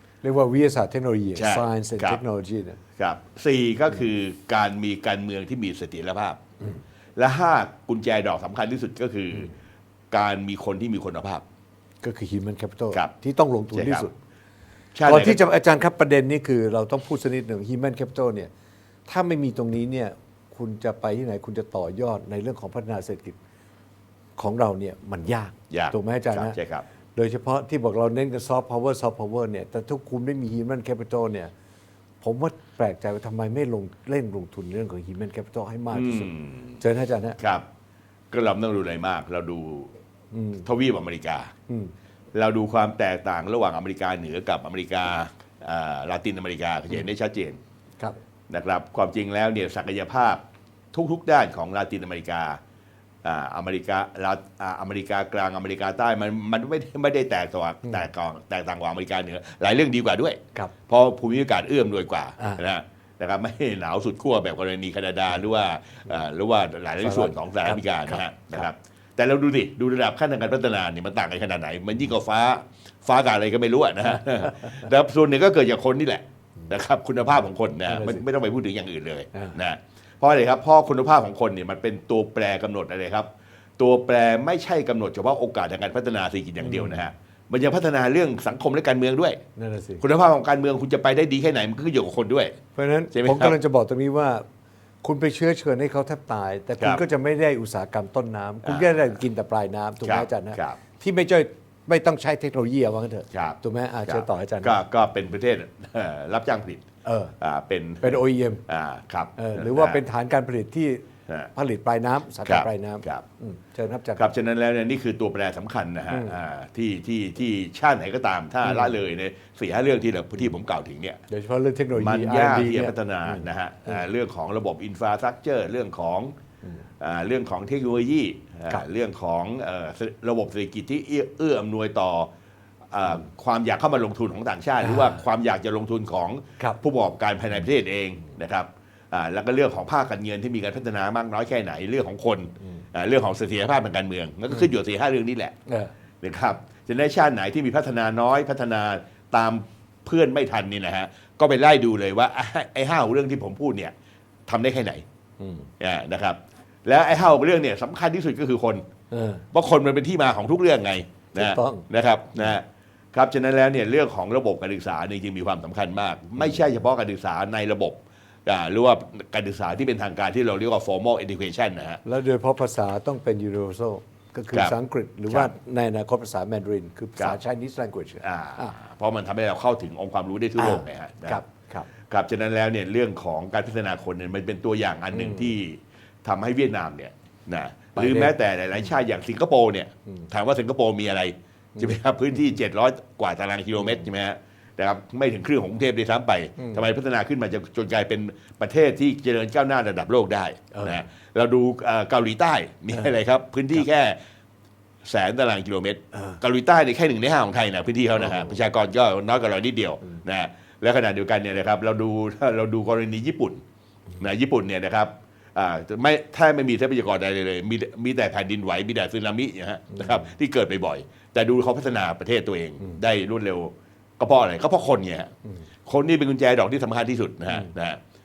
เรียกว่าวิทยาศาสตร์เทคโนโลยีใช่ science and ครับ technology เนี่ยครับสี่ก็คือการมีการเมืองที่มีเสถียรภาพ และห้ากุญแจดอกสำคัญที่สุดก็คืออการมีคนที่มีคุณภาพ ก็คือ human capital ครับที่ต้องลงทุนใช่ที่ครับสุดชาติก่อนไหนที่จะอาจารย์ครับประเด็นนี้คือเราต้องพูดสักนิดหนึ่ง human capital เนี่ยถ้าไม่มีตรงนี้เนี่ยคุณจะไปที่ไหนคุณจะต่อยอดในเรื่องของพัฒนาเศรษฐกิจ ของเราเนี่ยมันยากยากถูกไหมอาจารย์คบนะ ใช่ครับ โดยเฉพาะที่บอกเราเน้นกัน soft power soft power เนี่ยแต่ถ้าคุณไม่มี human capital เนี่ยผมว่าแปลกใจว่าทำไมไม่ลงเล่นลงทุนเรื่องของ human capital ให้มากที่สุดอืม เจอนะอาจารย์นะครับ ก็เราไม่ต้องดูอะไรมาก เราดูทวีปอเมริกาเราดูความแตกต่างระหว่างอเมริกาเหนือกับอเมริกาอ่าลาตินอเมริกาจะเห็นได้ชัดเจน ครับ นะครับความจริงแล้วเนี่ยศักยภาพทุกๆด้านของลาตินอเมริกา อ่าอเมริกาลาอ่าอเมริกากลางอเมริกาใต้มันมันไม่ได้ไม่ได้แตกต่างแตกต่างแตกต่างกว่าอเมริกาเหนือหลายเรื่องดีกว่าด้วยครับเพราะภูมิอากาศเอื้อมหน่วยกว่าอ่านนะนะครับไม่หนาวสุดขั้วแบบกรณีแคนาดาหรือว่าอ่าหรือว่าหลายๆส่วนของสหรัฐอเมริกานะครัฮะบนะครับแต่เราดูดิดูระดับขั้นทางการพัฒนาเนี่ยมันต่างกันขนาดไหน มันยิ่งกว่าฟ้าฟ้ากับอะไรก็ไม่รู้อะนะฮะแต่ส่วนหนึ่งก็เกิดจากคนนี่แหละนะครับคุณภาพของคนนะไม่ไม่ต้องไปพูดถึงอย่างอื่นเลยอ่านนะเพ ราะอะไรครับเพราะคุณภาพของคนเนี่ยมันเป็นตัวแปรกำหนดอะไรครับ ตัวแปรไม่ใช่กำหนดเฉพาะโอกาสทางการพัฒนาเศรษฐกิจอย่างเดียวนะฮะมันยังพัฒนาเรื่องสังคมและการเมืองด้วยนั่นแหละสิคุณภาพของการเมืองคุณจะไปได้ดีแค่ไหนมันก็ขึ้นอยู่กับคนด้วย เพราะฉะนั้นใช่ไหมผมครับกำลังจะบอกตรงนี้ว่า คุณไปเชื้อเชิญให้เขาแทบตาย แต่คุณครับก็จะไม่ได้อุตสาหกรรมต้นน้ำคุณอ่าก็ได้กินแต่ปลายน้ำถูกไหมครับอาจารย์นะครับที่ไม่ใช่ไม่ต้องใช้เทคโนโลยีเอาว่างั้นเถอะครับถูกไหมอาจารย์ต่ออาจารย์ก็ก็เป็นประเทศเอ่อรับจ้างผลิต เอออ่าเป็นเป็น OEM อ่าครับเออหรือว่าเป็นฐานการผลิตที่อ่าผลิตปลายน้ำสาครัขาบปลายน้ำครับอืมเชิญครับอาจารย์ครับฉะนั้นแล้วเนี่ยนี่คือตัวแปรสำคัญนะฮะอ่าที่ที่ที่ชาติไหนก็ตามถ้าละเลยในสี่ห้าเรื่องที่เราที่ผมกล่าวถึงเนี่ยโดยเฉพาะเรื่องเทคโนโลยีมันยาก R&D ที่จะเนี่ยพัฒนานะฮะอ่าเรื่องของระบบอินฟราสตรักเจอร์เรื่องของอ่าเรื่องของเทคโนโลยีอ่าครับเรื่องของเอ่อระบบเศรษฐกิจที่เอื้อเอื้ออำนวยต่ออ่า ความอยากเข้ามาลงทุนของต่างชาติ หรือว่าความอยากจะลงทุนของครับผู้ประกอบการภายในประเทศเองนะครับอ่าแล้วก็เรื่องของภาคการเงินที่มีการพัฒนามากน้อยแค่ไหนเรื่องของคนอ่าเรื่องของเสถียรภาพทางการเมืองมันก็ขึ้นอยู่กับสี่ห้าเรื่องนี้แหละเออนะครับจะได้ชาติไหนที่มีพัฒนาน้อยพัฒนาตามเพื่อนไม่ทันนี่นะฮะก็ไปไล่ดูเลยว่าไอ้ไอ้ห้าเรื่องที่ผมพูดเนี่ยทำได้แค่ไหนอ่านะครับแล้วไอ้ห้าเรื่องเนี่ยสำคัญที่สุดก็คือคนเออเพราะคนมันเป็นที่มาของทุกเรื่องไงถูกนะต้องนะครับนะ ครับฉะนั้นแล้วเนี่ยเรื่องของระบบการศึกษาเนี่ยจริงมีความสำคัญมาก ไม่ใช่เฉพาะการศึกษาในระบบอ่าหรือว่าการศึกษาที่เป็นทางการที่เราเรียกว่า formal education นะฮะแล้วโดยเฉพาะภาษาต้องเป็น universal ก็คือครับภาษาอังกฤษหรือครับว่าในอนาคตภาษาแมนดาริน คือภาษาครับ Chinese language อ่าอ่าเพราะมันทำให้เราเข้าถึงองค์ความรู้ได้ทั่วโลกไงฮะนะครับครับครับฉะนั้นแล้วเนี่ยเรื่องของการพัฒนาคนเนี่ยมันเป็นตัวอย่างอันหนึ่งที่ทำให้เวียดนามเนี่ยนะไปหรือได้แม้แต่หลายๆชาติอย่างสิงคโปร์เนี่ยถามว่าสิงคโปร์มีอะไร ใช่ไหมครับพื้นที่ 700 กว่าตารางกิโลเมตรใช่ไหมฮะนะครับไม่ถึงครึ่งของกรุงเทพด้วยซ้ำไปทำไมพัฒนาขึ้นมาจนจนกลายเป็นประเทศที่เจริญก้าวหน้าระดับโลกได้นะเราดูเอ่อเกาหลีใต้มีอะไรครับ พื้นที่แค่แสนตารางกิโลเมตรเกาหลีใต้เนี่ยแค่หนึ่งในห้าของไทยนะพื้นที่เขานะฮะประชากรก็น้อยกว่าเรานิดเดียวนะฮะและขณะเดียวกันเนี่ยนะครับเราดูเราดูกรณีญี่ปุ่นนะญี่ปุ่นเนี่ยนะครับอ่า ไม่ถ้าไม่มีทรัพยากรใดเลยเลย มีมีแต่แผ่นดินไหว มีแต่สึนามินะฮะนะครับที่เกิดบ่อยๆแต่ดูเขาพัฒนาประเทศตัวเองได้รวดเร็วก็เพราะอะไรก็เพราะคนเนี่ยฮะคนนี่เป็นกุญแจดอกที่สำคัญที่สุดนะฮะนะฮะ